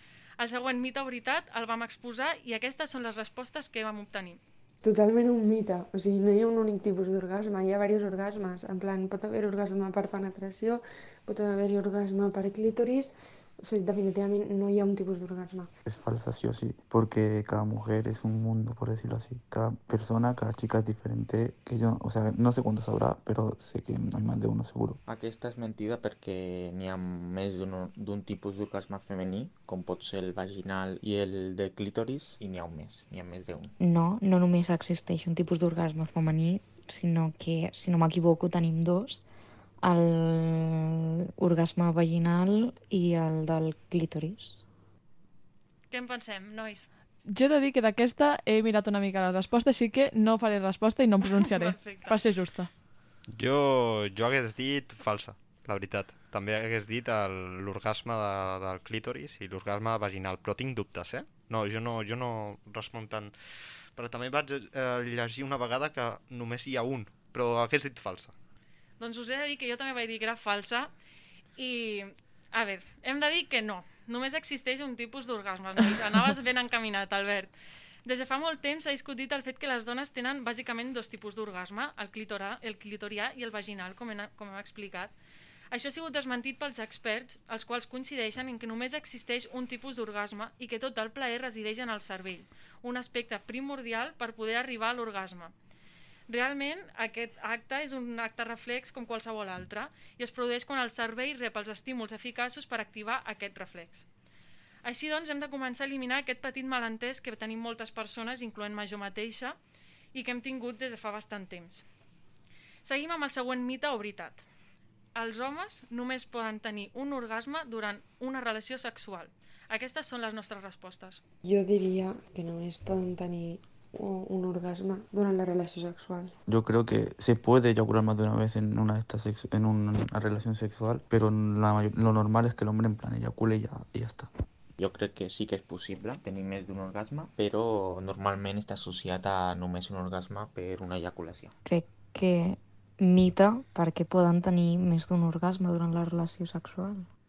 El següent mite o veritat el vam exposar i aquestes són les respostes que vam obtenir. Totalment un mite, o sigui, no hi ha un únic tipus d'orgasme, hi ha diversos orgasmes, en plan, pot haver orgasme per penetració, pot haver-hi orgasme per clítoris, o sigui, definitivament no hi ha un tipus d'orgasme. Es falsa sí o sí, porque cada mujer es un mundo, por decirlo así. Cada persona, cada chica es diferente, que yo, o sea, no sé cuántos habrá, pero sé que hay más de uno seguro. Aquesta és mentida perquè n'hi ha més d'un d'un tipus d'orgasme femení, com pot ser el vaginal i el de clítoris, i n'hi ha un més, n'hi ha més d'un. No, no només existeix un tipus d'orgasme femení, sinó que, si no m'equivoco, tenim dos, el orgasme vaginal i el del clítoris. Què en pensem, nois? Jo he de dir que d'aquesta he mirat una mica la resposta, així que no faré resposta i no em pronunciaré, Perfecte. per ser justa. Jo, jo hagués dit falsa, la veritat. També hagués dit l'orgasme de, del clítoris i l'orgasme vaginal, però tinc dubtes, eh? No, jo no, jo no responc tant. Però també vaig eh, llegir una vegada que només hi ha un, però hagués dit falsa. Doncs us he de dir que jo també vaig dir que era falsa i, a veure, hem de dir que no. Només existeix un tipus d'orgasme, nois. Anaves ben encaminat, Albert. Des de fa molt temps s'ha discutit el fet que les dones tenen bàsicament dos tipus d'orgasme, el, clitora, el clitorià i el vaginal, com hem, com hem explicat. Això ha sigut desmentit pels experts, els quals coincideixen en que només existeix un tipus d'orgasme i que tot el plaer resideix en el cervell, un aspecte primordial per poder arribar a l'orgasme. Realment, aquest acte és un acte reflex com qualsevol altre i es produeix quan el cervell rep els estímuls eficaços per activar aquest reflex. Així doncs, hem de començar a eliminar aquest petit malentès que tenim moltes persones, incloent-me jo mateixa, i que hem tingut des de fa bastant temps. Seguim amb el següent mite o veritat. Els homes només poden tenir un orgasme durant una relació sexual. Aquestes són les nostres respostes. Jo diria que només poden tenir un orgasme durant la relació sexual. Yo creo que se puede eyacular más de una vez en una, sex- en una relación sexual, pero la lo normal es que el hombre en plan eyacule y ya, y ya está. Jo crec que sí que és possible tenir més d'un orgasme, però normalment està associat a només un orgasme per una eyaculació. Crec que mite perquè poden tenir més d'un orgasme durant la relació sexual.